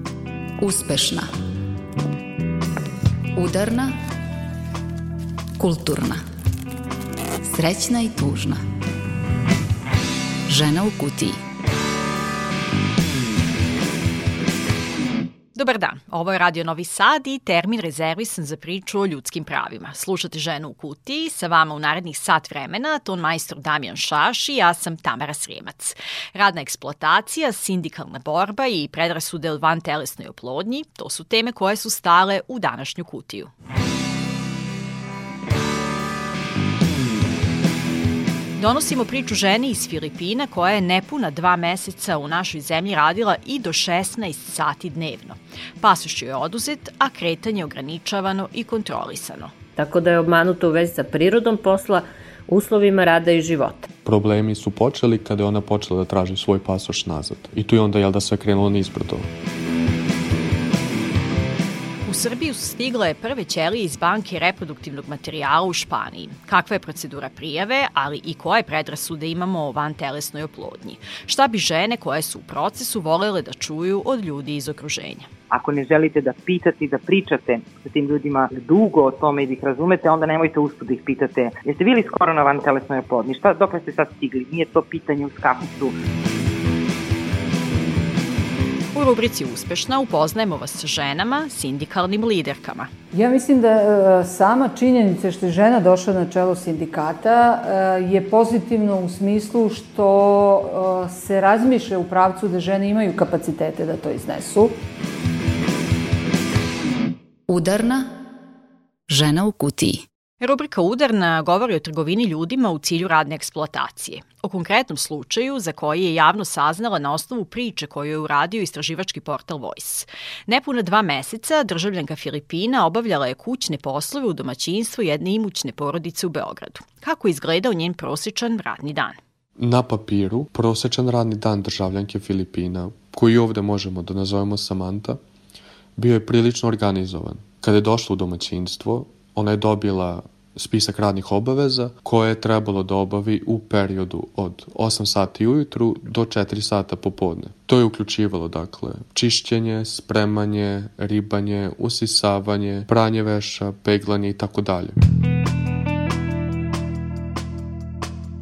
Uspešna. Udarna. Kulturna. Srećna i tužna. Žena u kutiji Dobar dan, ovo je Radio Novi Sad i termin rezervisan za priču o ljudskim pravima. Slušate ženu u kutiji, sa vama u narednih sat vremena, ton majstor Damjan Šaš i ja sam Tamara Srijemac. Radna eksploatacija, sindikalna borba i predrasude od van telesnoj oplodnji, to su teme koje su stale u današnju kutiju. Donosimo priču ženi iz Filipina koja je nepuna dva meseca u našoj zemlji radila i do 16 sati dnevno. Pasoš je oduzet, a kretanje ograničavano i kontrolisano. Tako da je obmanuta u vezi sa prirodom posla, uslovima rada i života. Problemi su počeli kada je ona počela da traži svoj pasoš nazad. I tu je onda, jel da, sve krenulo nizbrdo. U Srbiju su stigle prve ćelije iz banke reproduktivnog materijala u Španiji. Kakva je procedura prijave, ali i koje predrasude imamo o van telesnoj oplodnji? Šta bi žene koje su u procesu volele da čuju od ljudi iz okruženja? Ako ne želite da pitate i da pričate sa tim ljudima dugo o tome i da ih razumete, onda nemojte uspud da ih pitate jeste bili skoro na van telesnoj oplodnji, šta, dok ste sad stigli, nije to pitanje u skapicu. U rubrici Uspešna upoznajemo vas sa ženama, sindikalnim liderkama. Ja mislim da e, sama činjenica što je žena došla na čelo sindikata e, je pozitivno u smislu što e, se razmišlja u pravcu da žene imaju kapacitete da to iznesu. Udarna žena u kutiji. Rubrika Udarna govori o trgovini ljudima u cilju radne eksploatacije. O konkretnom slučaju za koji je javno saznala na osnovu priče koju je uradio istraživački portal Voice. Nepuna dva meseca državljanka Filipina obavljala je kućne poslove u domaćinstvu jedne imućne porodice u Beogradu. Kako je izgledao njen prosječan radni dan? Na papiru, prosečan radni dan državljanke Filipina, koji ovde možemo da nazovemo Samanta, bio je prilično organizovan. Kada je došla u domaćinstvo, ona je dobila spisak radnih obaveza koje je trebalo da obavi u periodu od 8 sati ujutru do 4 sata popodne. To je uključivalo dakle čišćenje, spremanje, ribanje, usisavanje, pranje veša, peglanje i tako dalje.